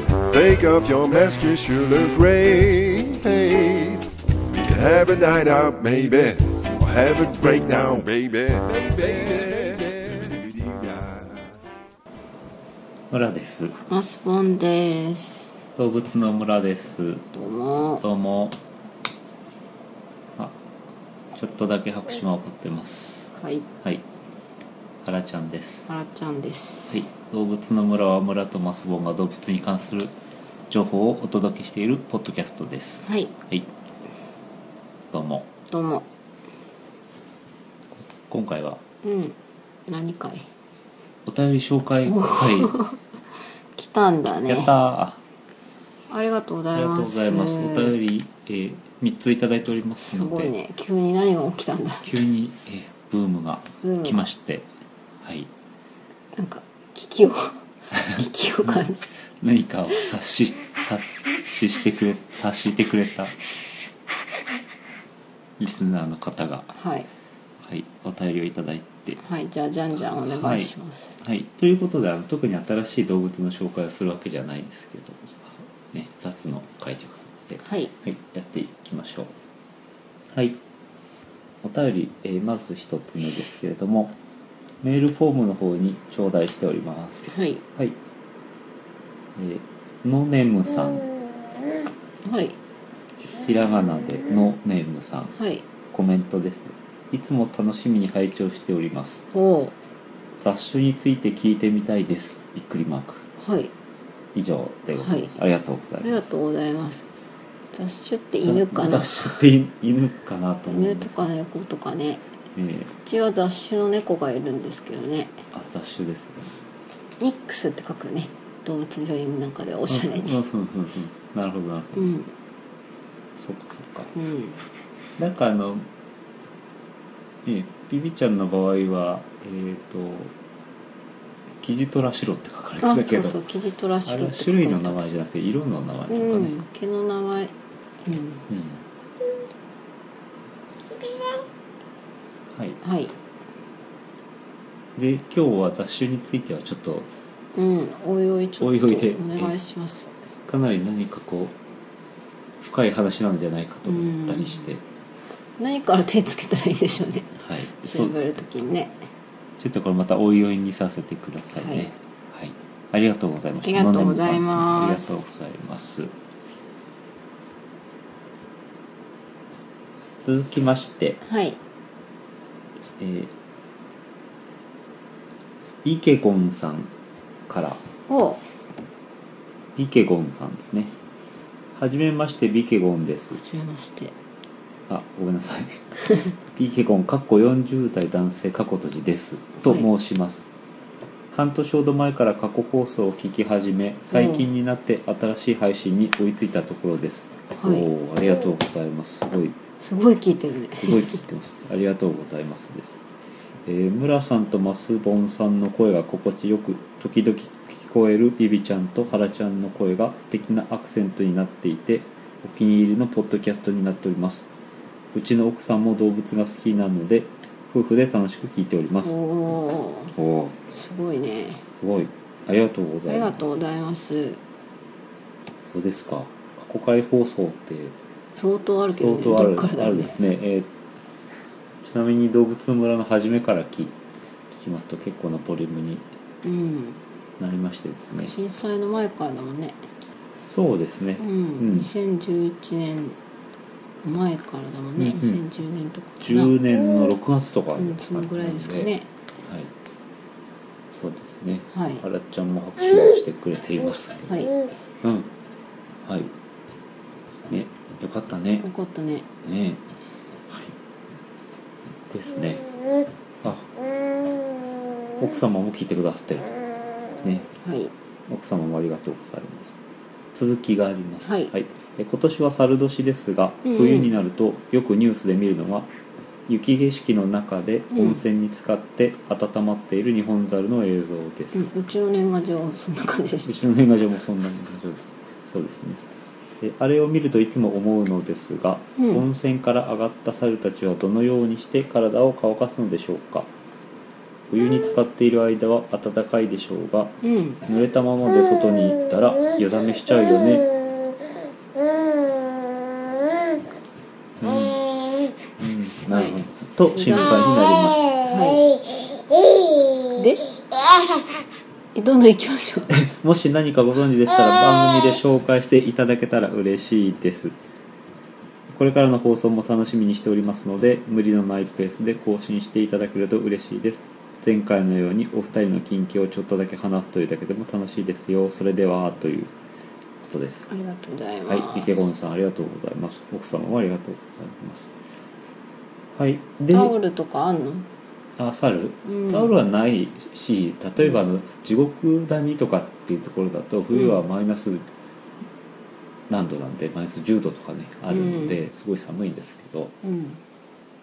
Take off your mask, you should look great. We can have a night out, maybe. Or have a breakdown, baby. baby. 村ですマスボンです。動物の村ですどうも。どうもあちょっとだけ拍手が起こってますはい、はいあらちゃんですあらちゃんです。はい動物の村は村とマスボンが動物に関する情報をお届けしているポッドキャストですはい、はいどうもどうも。今回はうん。何回。お便り紹介は来たんだいねやっ。たありがとうごーあざいりがとうまごす。ざいますお便り、えー、3ついただいておりますすのごでいね。急に何が起き たんだ。急に、えーブームが来まして、はいなんか危機を 危機を感じ。何かを察し察ししてくれ察してくれたリスナーの方が、はいはい、お便りをいただいて、はいじゃあじゃんじゃんお願いします。はい、ということであの特に新しい動物の紹介をするわけじゃないんですけど、ね、雑の解釈で、ははいい、やっていきましょうはいお便り、えーまず一つ目ですけれどもメールフォームの方に頂戴しておりますはいはい。えーのねむさん、はいひらがなでのねむさん、はい。コメントです。いつも楽しみに拝聴しております。おお雑種について聞いてみたいです。びっくりマーク。はい。以上でございます。ありがとうございあまりす。がとうございます。雑種って犬かな。雑種って犬かなと思う犬んでとすけどか猫とかね。ねうちは雑種の猫がいるんですけどね。えあ、雑種ですね。ミックスって書くよね動物病院なんかでおしゃれうんにうんうんうんなるほど、なるほうど。んそっかそっか。うんなんかあの、ね、ビビちゃんの場合は、えっ、と、キジトラシロって書かれてあたけそど、うそうキジトラシあれロは種類の名前じゃなくて、色の名前とかね。ううんん毛の名前うんはい、はいで今日は雑種についてはちょっとうんおいおいちょおっいとおいでお願いしますかなり何かこう深い話なんじゃないかと思ったりして、何から手つけたらいいでしょうねはい調そうでべるすときにねちょっとこれまたおいおいにさせてくださいね。はい、ありがとうございます。ありがとうございますのねむさんありがとうございます。続きまして、はいえー、イケゴンさんから。おビケゴンさんですね。はじめまして、ビケゴンですは。じめましてあ、ごめんなさい。 ピーケコン、かっこ40代男性、過去閉じです。と申します。半年ほど前から過去放送を聞き始め、最近になって新しい配信に追いついたところです。はいおーありがとうございます。すごい、すごい聞いてるねすごい聞いてます。ありがとうございますです。えー、村さんとマスボンさんの声が心地よく、時々聞こえるビビちゃんとハラちゃんの声が素敵なアクセントになっていて、お気に入りのポッドキャストになっております。うちの奥さんも動物が好きなので、夫婦で楽しく聞いておりまおす。おおお、すごいねすごい。ありがとうごあざいりまがす。とうございますどうですか。過去回放送って相当あるけど相ね当あどっる,、からだあろうるでねすね、えーちなみに動物の村の初めから聞聞きますと結構なボリュームにうんなりましてですね震災の前からだもんねそうですねうん、うん2011年前からだもんね、うんうん2010年とかかな10年の6月とかうんそのぐらいですかはいねそうですねはいあらちゃんも拍手をしてくれていますね、はいようんはいねよかったねかったねねはいですねあ奥様も聞いてくださってるねはい奥様もありがとうございます続きがあります、はいえ今年は猿年ですが、うんうん冬になるとよくニュースで見るのは雪景色の中で温泉に浸かって温まっている日本猿の映像です、ううんうちの年賀状はそんな感じ でしちの年賀状もそんな感じですそうですねえあれを見るといつも思うのですが、うん温泉から上がった猿たちはどのようにして体を乾かすのでしょうか冬に使っている間は暖かいでしょうがうん濡れたままで外に行ったら夜冷めしちゃうよねうんなるほどと心配になりますで えどんどん行きましょうもし何かご存知でしたら番組で紹介していただけたら嬉しいですこれからの放送も楽しみにしておりますので無理のないペースで更新していただけると嬉しいです前回のようにお二人の近況をちょっとだけ話すというだけでも楽しいですよそれではということですありがとうございますはい、池本さんありがとうございます奥様もありがとうございますはいでタオルとかあんの、あ猿うん、タオルはないし例えばあの地獄谷とかっていうところだと冬はマイナス何度なんでマイナス10度とかねあるのうですごい寒いんですけどうん